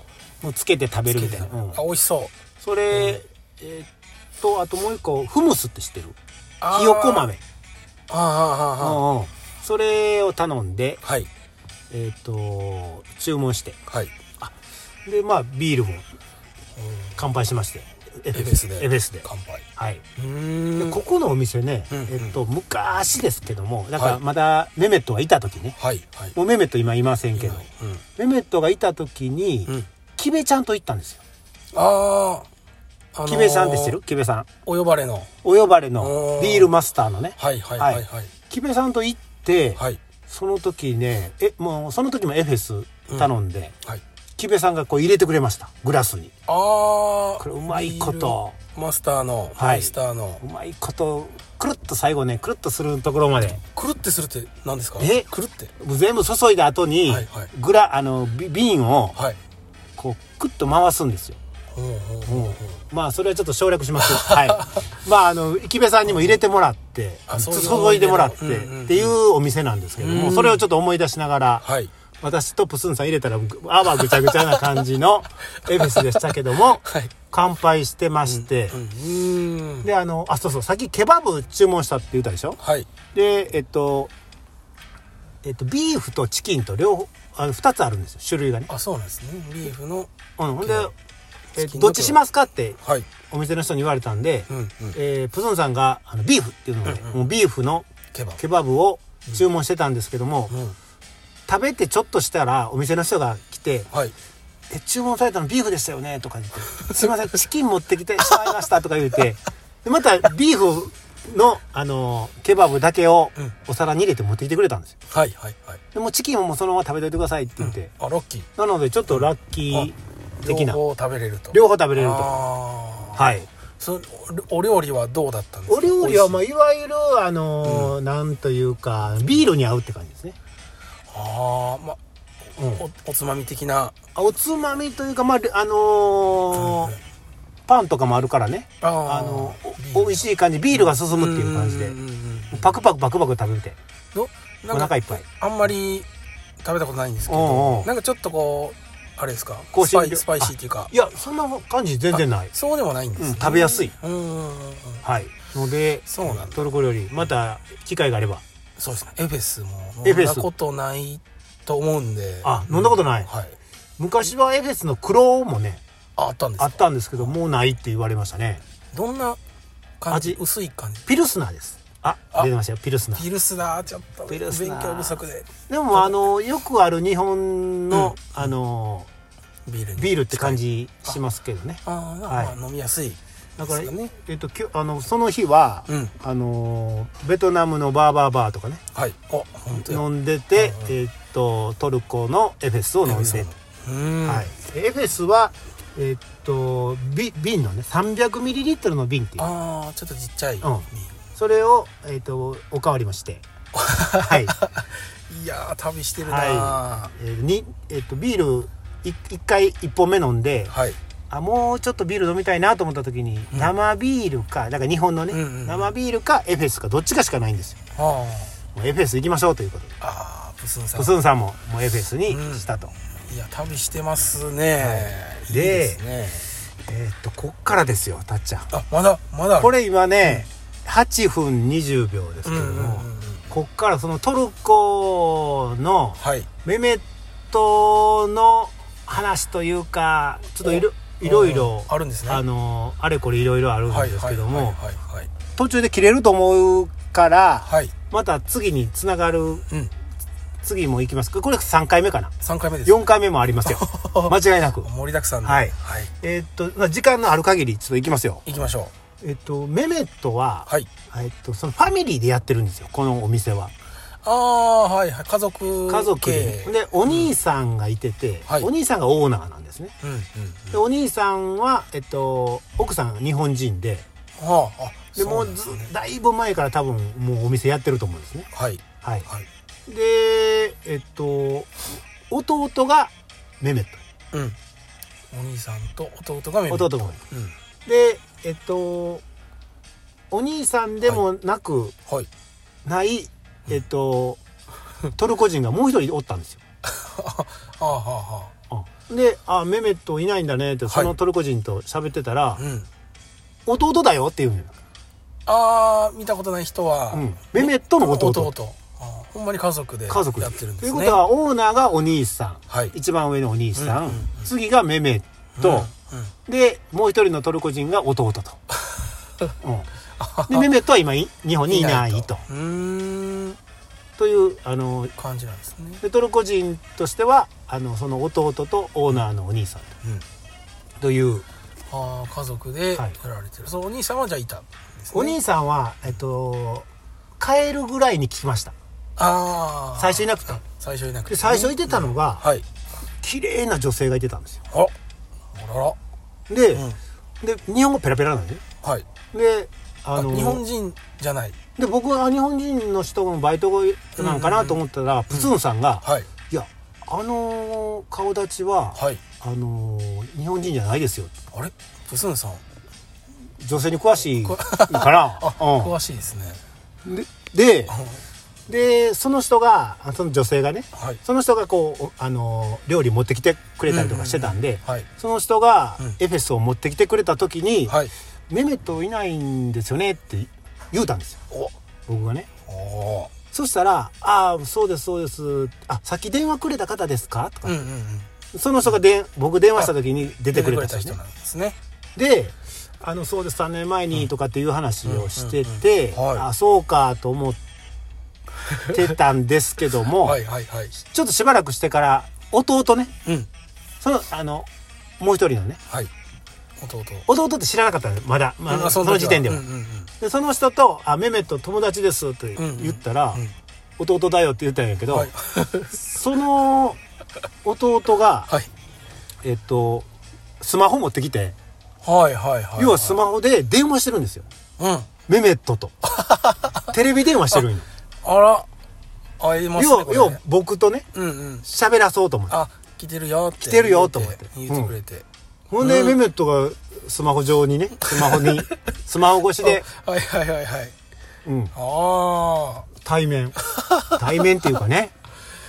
うのつけて食べるみたいな、うんあ美味しそうそれ、えーっとあともう一個フムスって知ってるあーひよこ豆、あああああうんうんそれを頼んで、はいえーっと注文してはいでまあビールも乾杯しましてエエフェスでエフェスで乾杯はい、うでーんここのお店ね、うんうんえっと、昔ですけどもだからはいまだメメットがいた時ねはいはいもうメメット今いませんけどうんメメットがいた時に、うんキベちゃんと行ったんですよ。ああ、あのーキベさんって知ってるキベさん。お呼ばれの。お呼ばれうのんビールマスターのね。はいはいはいはい。キベさんと行って、はい。その時ね、え、もうその時もエフェス頼んで、はい。キベさんがこう入れてくれました。グラスに。ああ。これうまいこと。ビールマスターの、はいマスターのう。まいこと、くるっと最後ね、くるっとするところまで。くるってするって何ですかえくるって。全部注いだ後に、はいはいグラ、あの、び瓶を、はい。こう、くっと回すんですよ。ほうほうほうほうまあそれはちょっと省略し ます。はい。まああの池部さんにも入れてもらって、あそういう注いでもらってっうんうんうんていうお店なんですけども、それをちょっと思い出しながら、はい。私とプスンさん入れたらあわぐちゃぐちゃな感じ のエフェスでしたけども、はい乾杯してまして、うーん。であのあそうそうさっきケバブ注文したって言ったでしょ。はい。でえっとえっとビーフとチキンと両方あの二つあるんですよ種類がね。あ、そうなんですね。ビーフの。うん、ほんでケバブえチキンとどっちしますかってはい。お店の人に言われたんで。うんうん。えープソンさんがあのビーフっていうので、もうビーフのケバブ。ケバブを注文してたんですけども、うん。食べてちょっとしたらお店の人が来てはい。 「え注文されたのビーフでしたよね」とか言 って「すいませんチキン持ってきてしまいました」とか言ってでまたビーフの、あのーケバブだけをうんお皿に入れて持ってきてくれたんですよ。はいはいはい。でもうチキンをもうそのまま食べといてくださいって言って、あ、ロッキー。なのでちょっとラッキー的な両方食べれると。両方食べれると。ああ。はいそおお料理はどうだったんですかお料理はまあ美味しいいわゆるあのーなんというかビールに合うって感じですね。ああまあうんおおつまみ的なあおつまみというかまああのーうんうんパンとかもあるからね。あーあのビールお美味しい感じビールが進むっていう感じでんうんうんパクパクパクパク食べてどおなん腹かいっぱい。あんまり食べたことないんですけおうおどうなんかちょっとこうあれですか香スパ辛イ料スパイシーっていうかいやそんな感じ全然ない。そうでもないんですねうん食べやすいうんうんうんうんはい。のでそうなんだトルコ料理また機会があればそうですねエフェスもエ飲んフェだスことないと思うんであ飲んだことないはい昔はエフェスの黒もねああったんですあかったんですけどもうないって言われましたね。どんな感じ味薄い感じピルスナーです。ああ出てましたよピルスナー。ピルスだちょっとピ勉ル強スだ不足ででもあのよくある日本の、あのビールにビールって感じしますけどね。ああ、はいまあ飲みやすいだからですねえっと、きゅあのその日は、うんあのーベトナムのバーバーバーとかねはいあ本当や飲んでて、うんえっとトルコのエフェスを飲んで、うーんはい、エフェスはえっとび瓶のね 300ml の瓶っていうああちょっとちっちゃい、んそれを、えっとおかわりましてはい、いやー旅してるなははえーにえっとビール 1, 回1本目飲んでい、はい、あもうちょっとビール飲みたいなと思った時に、生ビールかだから日本のね、うんうんうん生ビールかエフェスかどっちかしかないんですよあもうエフェス行きましょうということでーあープスンさんプスンさんももうエフェスにしたと、いや旅してますね、いい、いですねえーっとこっからですよたっちゃんあまだまだこれれ今ね、8分20秒ですうんけうども、んうんうんこっからそのトルコのはいメメットの話というかちょっといろおいろいろあるんですねあのあれこれいろいろあるんはいですはけいどはいも、はいはい途中で切れると思うから、はいまた次につながるうん次も行きますかこれ3回目かな三回目です4回目もあり ますよ間違いなく盛りだくさんではいはい、えっとまあ時間のある限りちょっと行きますよ行きましょうえっとメメットは、はいえっとそのファミリーでやってるんですよこのお店はああはいはい家族家族で、経営でお兄さんがいてて、はいお兄さんがオーナーなんですねうんうんでお兄さんは、えっと、奥さんが日本人ではああでそもうなんすずねだいぶ前から多分もうお店やってると思うんですねはいはいはいでえっと弟がメメッうんお兄さんと弟がメトメ弟がメメッうんトでえっとお兄さんでもなく、はいない、えっと、トルコ人がもう一人おったんですよ。はあはあはで「あメメットいないんだね」ってはいそのトルコ人と喋ってたらあうん「弟だよ」って言うのよ、ああ見たことない人はうん、メメットの弟ああほんまに家族で家族やってるんですとねいうことはオーナーがお兄さん、はい一番上のお兄さん、うんうん次がメメッうんト、うんでもう一人のトルコ人が弟 と、 うん、でメメットは今い日本にいないとうーんというあの感じなんですね。でトルコ人としてはあのその弟とオーナーのお兄さんうん、とというああ家族でやはいられてる、そうお兄さんはじゃあいたんです、ね、お兄さんは、えっと、帰るぐらいに聞きましたああ最初いなくて最初いなくて、で最初いてたのが、はい綺麗な女性がいてたんですよああららで,、んで日本語ペラペラなのねはいでああの日本人じゃないで僕はあ日本人の人のバイトなんかなと思ったら、プツンさんが、はいいやあの顔立ちは、はいあの日本人じゃないですよあれプスンさん女性に詳 しいからあ、う詳しいですねん、でででその人があその女性がねはいその人がこうおあの料理持ってきてくれたりとかしてたんで、はいその人がうんエフェスを持ってきてくれた時に「はいメメトいないんですよね」って言うたんですよお僕がね。おーそしたら「ああそうですそうです」あ「さっき電話くれた方ですか?」とか、うんうんうんその人がで僕電話した時に出てくれた人,、出ね、なんですねで「あのそうです3年前に」とかっていう話をしてて「うんうんうんはいあそうか」と思ってたんですけども、 はいはいはいちょっとしばらくしてから弟ねうんそのあのもう一人のねはい弟弟って知らなかったのよまだ、まあその時点では、うんうんうんでその人と「あメメと友達です」とうんうん言ったら「うん弟だよ」って言ったんやけど、はい その弟が、はいえっとスマホ持ってきて、はいはいはい要はスマホで電話してるんですようんメメット とテレビ電話してるんよあら会いますね要はこれね要は僕とねうんうん喋らそうと思ってあ来てるよって来てるよと思って言ってくれて、ほんで、メメットがスマホ上にねスマホ にスマホ越しで、あはいはいはいはいうん、ああ対 面対面っていうかね